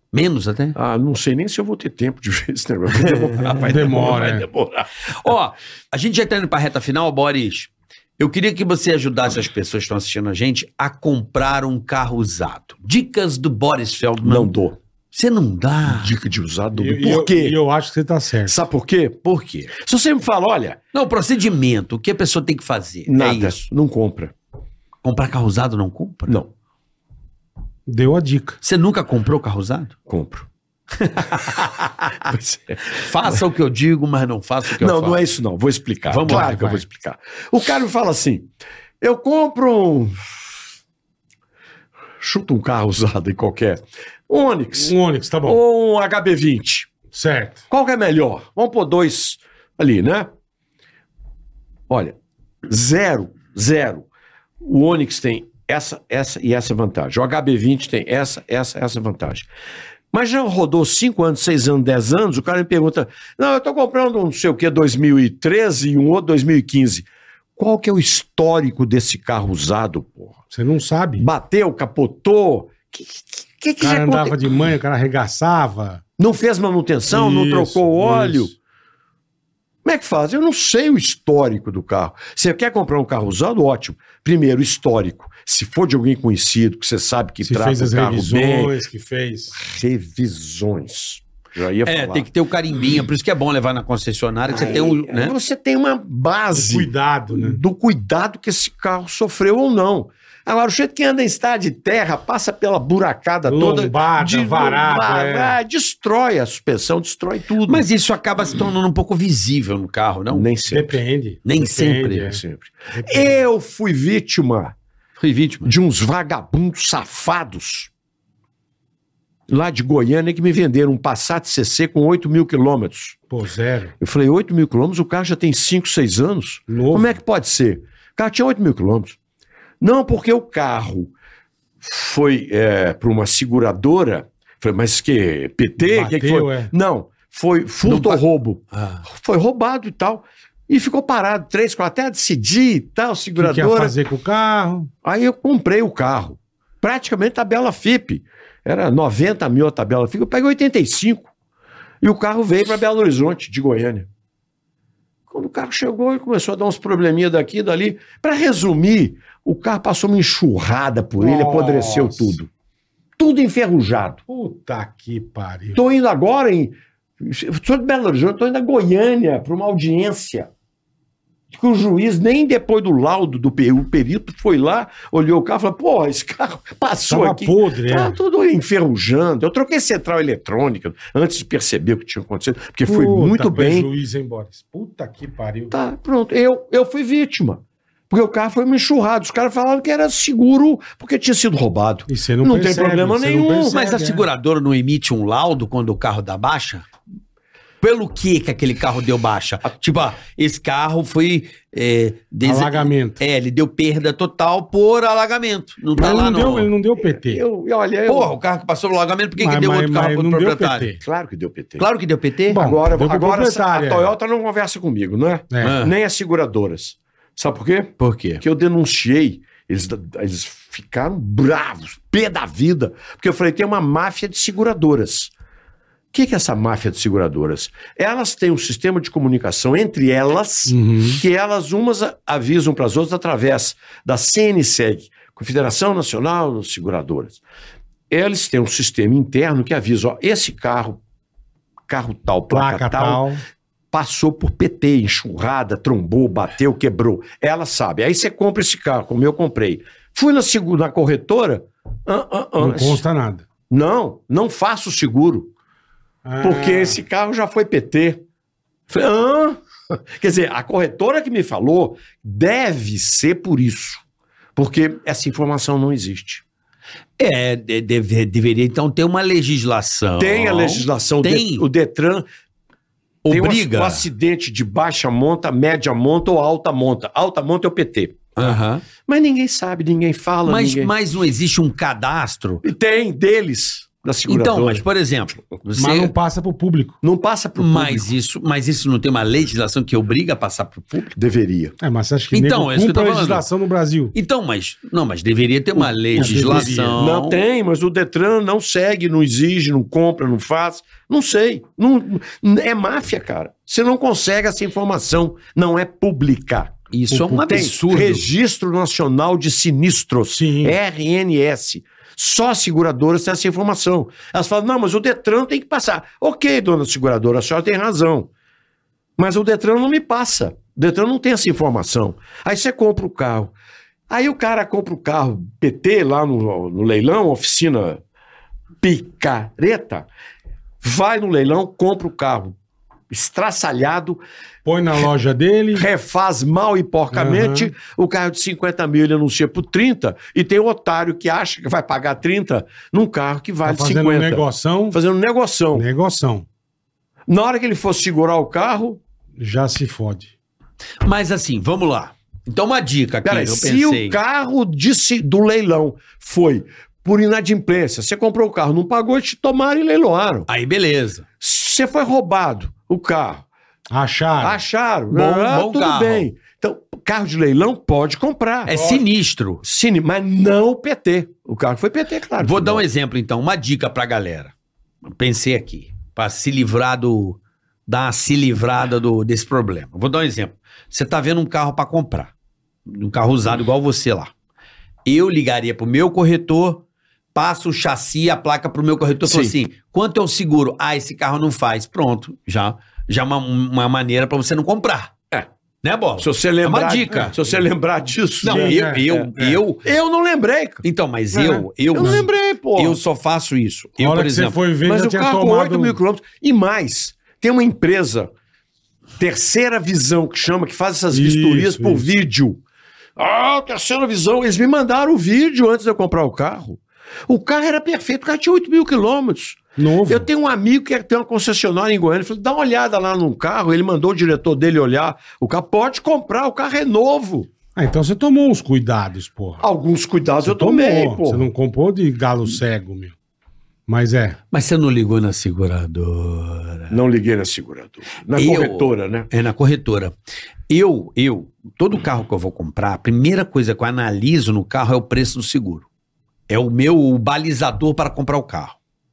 Menos até? Ah, não sei nem se eu vou ter tempo de ver esse negócio. Vai demorar, Demora, vai demorar, é. vai demorar. Ó, a gente já tá indo pra reta final, Boris. Eu queria que você ajudasse as pessoas que estão assistindo a gente a comprar um carro usado. Dicas do Boris Feldman. Não dou. Você não dá. Dica de usar do. E- e Por eu- quê? e eu acho que você tá certo. Sabe por quê? Por quê? Se você me fala, olha, Não, o procedimento, o que a pessoa tem que fazer? nada, É isso. não compra. Comprar carro usado não compra? Não, Deu a dica. Você nunca comprou carro usado? compro. Pois é. Faça o que eu digo, mas não faça o que eu não, faço. não é isso não, vou explicar. Vamos claro lá, que eu vai. vou explicar. O cara me fala assim, eu compro um... Chuta um carro usado em qualquer. Onix Um Onix, Hum. tá bom. ou um HB20. Certo. Qual que é melhor? Vamos pôr dois ali, né? Olha, zero, zero. O Onix tem essa, essa e essa vantagem. O HB20 tem essa, essa, essa vantagem. Mas já rodou 5 anos, 6 anos, 10 anos, o cara me pergunta, não, eu estou comprando um não sei o que 2013 e um outro 2015. Qual que é o histórico desse carro usado, porra? Você não sabe. Bateu, capotou? O que, que, que O cara já andava aconteceu? de manha, o cara arregaçava. Não fez manutenção, não Isso, trocou o óleo? isso. Como é que faz? Eu não sei o histórico do carro. Você quer comprar um carro usado? Ótimo. Primeiro, histórico. Se for de alguém conhecido, que você sabe que Se trata fez o as carro bem. revisões, que fez. Revisões. Já ia É, falar. tem que ter o carimbinho, por isso que é bom levar na concessionária, que você tem um. Né? Você tem uma base Cuidado, né? do cuidado que esse carro sofreu ou não. Agora, o jeito que anda em estrada de terra, passa pela buracada toda. Lombada, varada, é. varada, Destrói a suspensão, destrói tudo. Mas isso acaba se tornando um pouco visível no carro, não? nem sempre. Depende. Nem Depende, sempre. é. Nem sempre. Depende. Eu fui vítima Fui vítima. de uns vagabundos safados lá de Goiânia que me venderam um Passat CC com 8 mil quilômetros. Pô, zero. Eu falei, 8 mil quilômetros? O carro já tem 5, 6 anos? Novo. Como é que pode ser? O carro tinha 8 mil quilômetros. Não, porque o carro foi para uma seguradora. Falei, mas que? PT? que que Bateu, foi? é. Não, foi furto Não ou pa- roubo. Ah. Foi roubado e tal. E ficou parado três, quatro, até decidir e tal, O que, que ia seguradora. fazer com o carro? Aí eu comprei o carro. Praticamente tabela FIP. Era 90 mil a tabela FIP. Eu peguei 85. E o carro veio para Belo Horizonte, de Goiânia. Quando o carro chegou, ele começou a dar uns probleminha daqui e dali. Para resumir, o carro passou uma enxurrada por ele, Nossa. apodreceu tudo. Tudo enferrujado. Puta que pariu. Estou indo agora em. Sou de Belo Horizonte, estou indo a Goiânia para uma audiência. Que o juiz, nem depois do laudo do pe- o perito, foi lá, olhou o carro e falou: pô, esse carro passou Tava aqui. podre, Tá é. tudo enferrujando. Eu troquei central eletrônica antes de perceber o que tinha acontecido, porque foi Puta, muito bem. Juiz, hein, Boris? Puta que pariu. Tá, pronto. Eu, eu fui vítima. Porque o carro foi uma enxurrada. Os caras falaram que era seguro porque tinha sido roubado. E você não, Não tem percebe, problema você não nenhum, percebe, Mas a é. seguradora não emite um laudo quando o carro dá baixa? Pelo que que aquele carro deu baixa? Tipo, ah, esse carro foi... É, des- Alagamento. É, ele deu perda total por alagamento. Não Mas tá lá, não deu, não. ele não deu PT. Eu, eu- olha, eu. Porra, o carro que passou pelo alagamento, por que, que Mas- deu mas- outro carro mas pro não deu proprietário? PT. Claro que deu PT. Claro que deu PT. Bom, deu Agora, pro agora proprietário, a é. Toyota não conversa comigo, não é? É. Ah. Nem as seguradoras. Sabe por quê? Por quê? Porque eu denunciei. Eles, eles ficaram bravos, pé da vida. Porque eu falei, tem uma máfia de seguradoras. O que, que é essa máfia de seguradoras? Elas têm um sistema de comunicação entre elas Uhum. que elas umas a- avisam para as outras através da CNSEG, Confederação Nacional das Seguradoras. Eles têm um sistema interno que avisa, ó, esse carro, carro tal, placa, Placa tal, tal. passou por PT, enxurrada, trombou, bateu, quebrou. Ela sabe. Aí você compra esse carro, como eu comprei. Fui na, segu- na corretora. ah, ah, ah, Não consta nada. não, não faço seguro, É. Ah, porque esse carro já foi PT. Falei, hã? Quer dizer, a corretora que me falou deve ser por isso. Porque essa informação não existe. É, de- deve- deveria então ter uma legislação. Tem a legislação, o Tem. Det- o Detran tem o ac- Obriga. o acidente de baixa monta, média monta ou alta monta. Alta monta é o PT. Aham. Mas ninguém sabe, ninguém fala, mas, ninguém... mas não existe um cadastro. E Tem, deles, da seguradora. Então, mas por exemplo, Mas você. Mas, não passa pro público. Não passa pro público. isso, mas isso não tem uma legislação que obriga a passar para o público? Deveria. É, mas você acha que Então, nego é isso que eu tô cumpre a falando. legislação no Brasil? Então, mas não, mas deveria ter uma legislação. Não tem, mas o Detran não segue, não exige, não compra, não faz. Não sei. Não, é máfia, cara. Você não consegue essa informação. Não é pública. Isso é um Tem absurdo. Registro Nacional de Sinistros. Sim. RNS. Só as seguradoras têm essa informação. Elas falam, não, mas o Detran tem que passar. Ok, dona seguradora, a senhora tem razão. Mas o Detran não me passa. O Detran não tem essa informação. Aí você compra o carro. Aí o cara compra o carro PT lá no, no leilão, oficina picareta, vai no leilão, compra o carro estraçalhado, Põe na loja dele. tá refaz mal e porcamente, Aham. o carro de 50 mil ele anuncia por 30, e tem um otário que acha que vai pagar 30 num carro que vale tá fazendo 50. um negoção. Fazendo um negoção. Negoção. Na hora que ele for segurar o carro, Já se fode. Mas assim, vamos lá. Então, uma dica aqui, peraí, eu se pensei. o carro de se- do leilão foi por inadimplência, você comprou o carro, não pagou, eles te tomaram e leiloaram. Aí, beleza. Você foi roubado o carro, Acharam. acharam, Bom- ah, bom tudo carro. bem. Então, carro de leilão pode comprar. É sinistro. Cine, mas não PT. O carro foi PT, claro. Vou dar um exemplo, então, uma dica pra galera. Eu Pensei aqui, pra se livrar do. dar uma se livrada do, desse problema. Vou dar um exemplo. Você tá vendo um carro pra comprar, um carro usado igual você lá. Eu ligaria pro meu corretor, passo o chassi e a placa pro meu corretor e falo assim: quanto é o seguro? Ah, esse carro não faz. Pronto, já já é uma, uma maneira pra você não comprar. É. Né, Bola? Se você lembrar, É uma dica. Se você lembrar disso. Não, Sim, eu, é, eu, é, é. eu. Eu não lembrei. cara. Então, mas É. eu, eu. Eu não lembrei, pô. Eu só faço isso. Na Eu, hora por que exemplo. você foi ver, Mas já o tinha carro com tomado. um. 8 mil quilômetros. E mais, tem uma empresa, terceira visão, que chama, que faz essas Isso, vistorias por isso. vídeo. Ah, terceira visão. Eles me mandaram o vídeo antes de eu comprar o carro. O carro era perfeito, o carro tinha 8 mil quilômetros. Novo. Eu tenho um amigo que tem uma concessionária em Goiânia. Eu Falei, dá uma olhada lá num carro. Ele mandou o diretor dele olhar. O carro pode comprar, o carro é novo. Ah, então você tomou uns cuidados, porra. Alguns cuidados eu Você tomou. tomei, Você pô. não comprou de galo cego, meu. Mas é. Mas você Então não ligou na seguradora. Não liguei na seguradora. Na Eu- corretora, né? É na corretora. Eu, eu, todo carro que eu vou comprar, a primeira coisa que eu analiso no carro é o preço do seguro. É o meu balizador para comprar o carro.